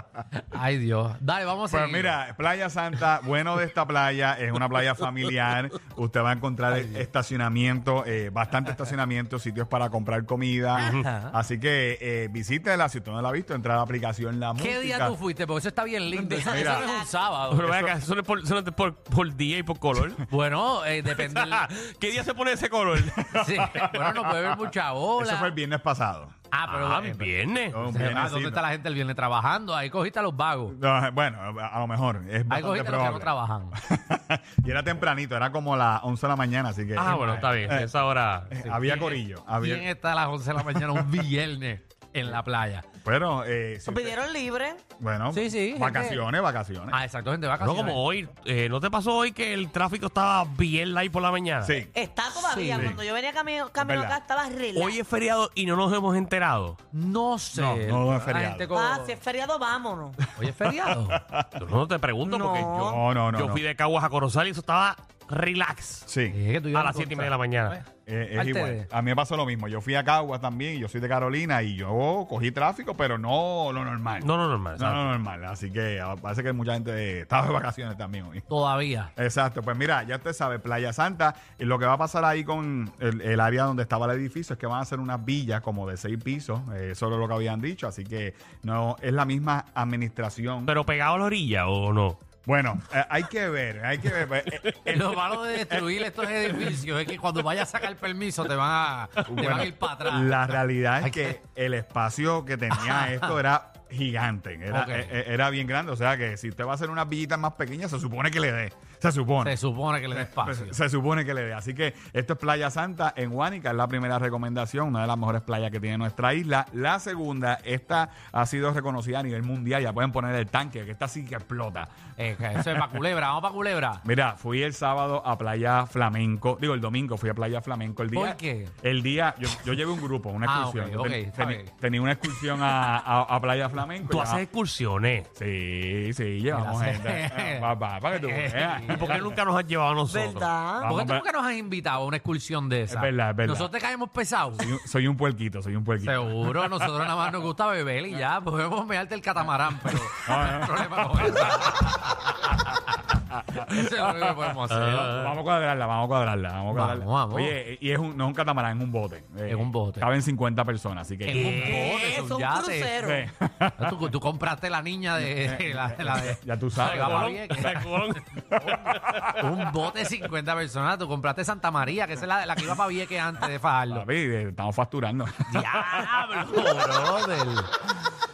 Ay, Dios. Dale, vamos a Pues seguir. mira, Playa Santa, bueno de esta playa, es una playa familiar. Usted va a encontrar estacionamiento, eh, bastante estacionamiento, sitios para comprar comida. Ajá. Así que eh, visítela, si usted no la ha visto, entra a la aplicación La ¿Qué Música. día tú fuiste? Porque eso está bien lindo. Eso, Mira. eso no es un sábado. Pero ven acá, eso no es por, eso no es por, por día y por color. Bueno, eh, depende. del- ¿Qué día se pone ese color? sí. Bueno, no puede ver mucha Eso fue el ola. viernes pasado. Ah, pero. Ah, eh, viernes. Fue un se- ah, ¿Dónde viernesito. está la gente el viernes trabajando? Ahí cogiste a los vagos. No, bueno, a a lo mejor. Es bastante Ahí cogiste a los que no probable. trabajan. y era tempranito, era como las 11 de la mañana, así que. Ah, bueno, está bien. Eh, Esa hora. eh, había corillo. había- ¿Quién está a las 11 de la mañana un viernes en la playa? Pero, eh, si Lo usted- pidieron libre. bueno, Sí, sí, gente. vacaciones, vacaciones. Ah, exacto, gente, No, vacaciones. como hoy. eh, ¿No te pasó hoy que el tráfico estaba bien light por la mañana? Sí. Está todavía. Sí. Cuando yo venía camino, camino verdad. acá estaba relajado. Hoy es feriado y no nos hemos enterado. No sé. No, no, es La feriado. gente como- Ah, si es feriado, vámonos. Hoy es feriado. Yo No te pregunto porque No. yo, No, no, no. yo no. fui de Caguas a Corozal y eso estaba relax. Sí. Sí, es que tú y yo A no las siete y media de la encontramos. mañana. Eh, Eh, es Parte igual. de- A mí me pasó lo mismo. Yo fui a Caguas también, yo soy de Carolina y yo cogí tráfico, pero no lo normal. No, no, normal. No, ¿sabes? no normal. Así que ah, parece que mucha gente estaba de vacaciones también hoy. Todavía. Exacto, pues mira, ya usted sabe, Playa Santa, y lo que va a pasar ahí con el, el área donde estaba el edificio es que van a hacer unas villas como de seis pisos, eh, eso es lo que habían dicho, así que no es la misma administración. Pero pegado a la orilla o no. bueno, eh, hay que ver, hay que ver. eh, eh, eh, Lo malo de destruir estos edificios es que cuando vayas a sacar permiso te van a, te van bueno, a ir para atrás. La realidad Hay es que el espacio que tenía esto era gigante, era, Ok. eh, eh, era bien grande, o sea que si usted va a hacer unas villitas más pequeñas, se supone que le dé, se supone. Se supone que le da espacio. Pues, se supone que le dé. Así que esto es Playa Santa en Huánica, es la primera recomendación, una de las mejores playas que tiene nuestra isla. La segunda, esta ha sido reconocida a nivel mundial, ya pueden poner el tanque, que esta sí que explota. Eh, que eso es para culebra, vamos para culebra. Mira, fui el sábado a Playa Flamenco, digo el domingo fui a Playa Flamenco. El día, ¿Por qué? El día, yo, yo llevé un grupo, una Ah, excursión. ok, Yo ok, ten- está teni- bien. tenía una excursión a, a- a Playa Flamenco. Tú Ya- haces excursiones. Sí, sí, llevamos Mira, gente. Ah, sí. Papá, para que tú veas. ¿Y por qué nunca nos has llevado a nosotros? ¿Verdad? Vamos, ¿Por qué Ah, tú pero- nunca nos has invitado a una excursión de esa? Es verdad, es verdad. Nosotros te caemos pesados. Soy un- Soy un puerquito, soy un puerquito. Seguro, a nosotros nada más nos gusta beber y ya, podemos mearte el catamarán, pero no Ah, hay problema con eso. Eso es lo único que podemos hacer. Vamos a cuadrarla, vamos a cuadrarla, vamos a cuadrarla. Vamos, vamos. Oye, y es un, no es un catamarán, es un bote. Eh, Es un bote. Caben 50 personas, así que. En un bote, eso ¿Qué? es Es un un yate. crucero. Eh, Tú, tú compraste la niña de, de la, de la de- Ya tú sabes. de la Colón. Mavieques. Un bote de 50 personas. Tú compraste Santa María, que esa es la, la que iba para Vieques antes de fajarlo. Papi, eh, estamos facturando. ¡Diablo, brother!